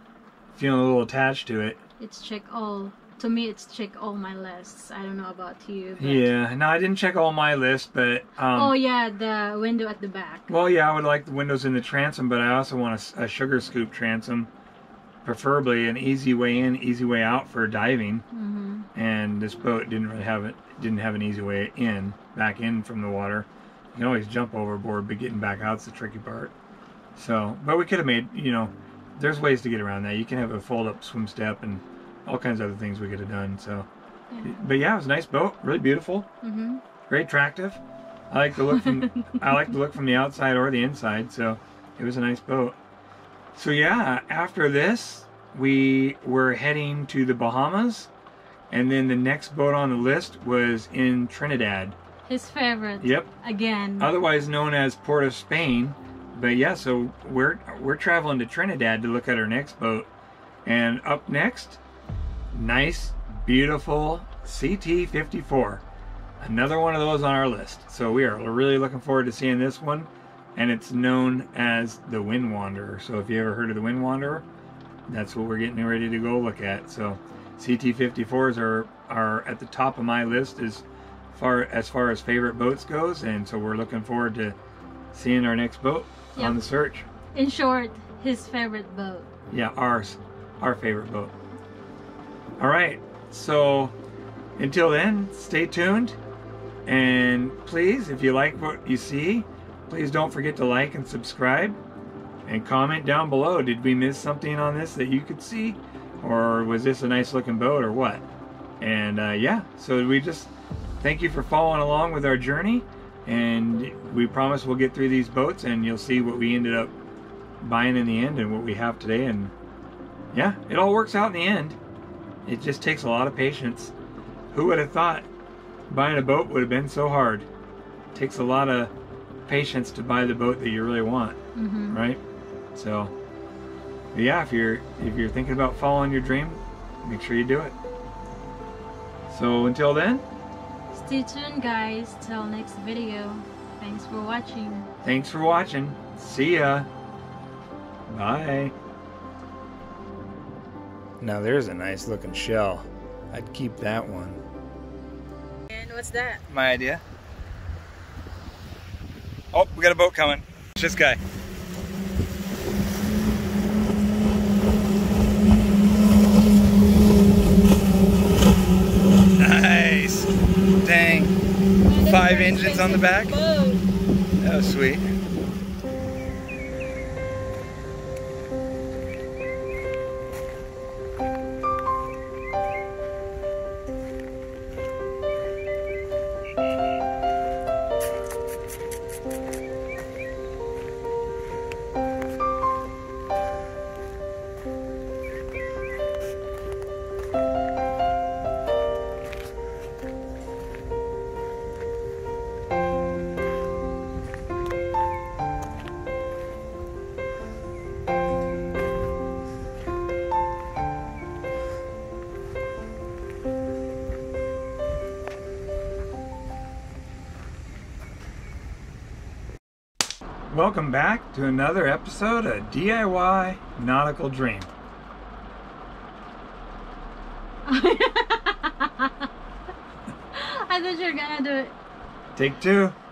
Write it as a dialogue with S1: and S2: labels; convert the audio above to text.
S1: feeling a little attached to it.
S2: It's check all. To me, it's check all my lists. I don't know about you.
S1: Yeah. No, I didn't check all my lists, but um,
S2: Oh yeah, the window at the back.
S1: well, yeah, I would like the windows in the transom, but I also want a sugar scoop transom, preferably an easy way in, easy way out for diving.
S2: hmm
S1: and this boat didn't really have it didn't have an easy way in back in from the water. You can always jump overboard but getting back out's the tricky part. So but we could have made you know there's ways to get around that. You can have a fold up swim step and all kinds of other things we could have done so.
S2: Yeah.
S1: but yeah it was a nice boat really beautiful.
S2: Hmm
S1: very attractive. I like the look from i like the look from the outside or the inside so it was a nice boat so yeah after this we were heading to the bahamas and then the next boat on the list was in trinidad.
S2: His favorite.
S1: yep.
S2: Again.
S1: otherwise known as port of spain. But yeah so we're we're traveling to trinidad to look at our next boat. And up next nice beautiful ct54 another one of those on our list. So we are really looking forward to seeing this one and it's known as the wind wanderer so if you ever heard of the wind wanderer that's what we're getting ready to go look at so ct54s are are at the top of my list as far as far as favorite boats goes and so we're looking forward to seeing our next boat
S2: Yep.
S1: on the search.
S2: In short, his favorite boat.
S1: Yeah, ours, our favorite boat. All right, so until then, stay tuned, and please, if you like what you see, please don't forget to like and subscribe, and comment down below. Did we miss something on this that you could see, or was this a nice looking boat, or what? And uh, yeah, so we just thank you for following along with our journey, and we promise we'll get through these boats, and you'll see what we ended up buying in the end and what we have today and yeah it all works out in the end it just takes a lot of patience who would have thought buying a boat would have been so hard it takes a lot of patience to buy the boat that you really want
S2: Mm-hmm.
S1: right so yeah if you're if you're thinking about following your dream make sure you do it so until then
S2: Stay tuned, guys. Till next video. Thanks for watching.
S1: thanks for watching see ya bye
S3: Now there's a nice looking shell. I'd keep that one.
S2: And what's that?
S1: my idea. Oh, we got a boat coming. It's this guy. Nice. Dang. Five engines on the back? That was sweet. Welcome back to another episode of DIY Nautical Dream.
S2: I thought you were gonna do it.
S1: Take two.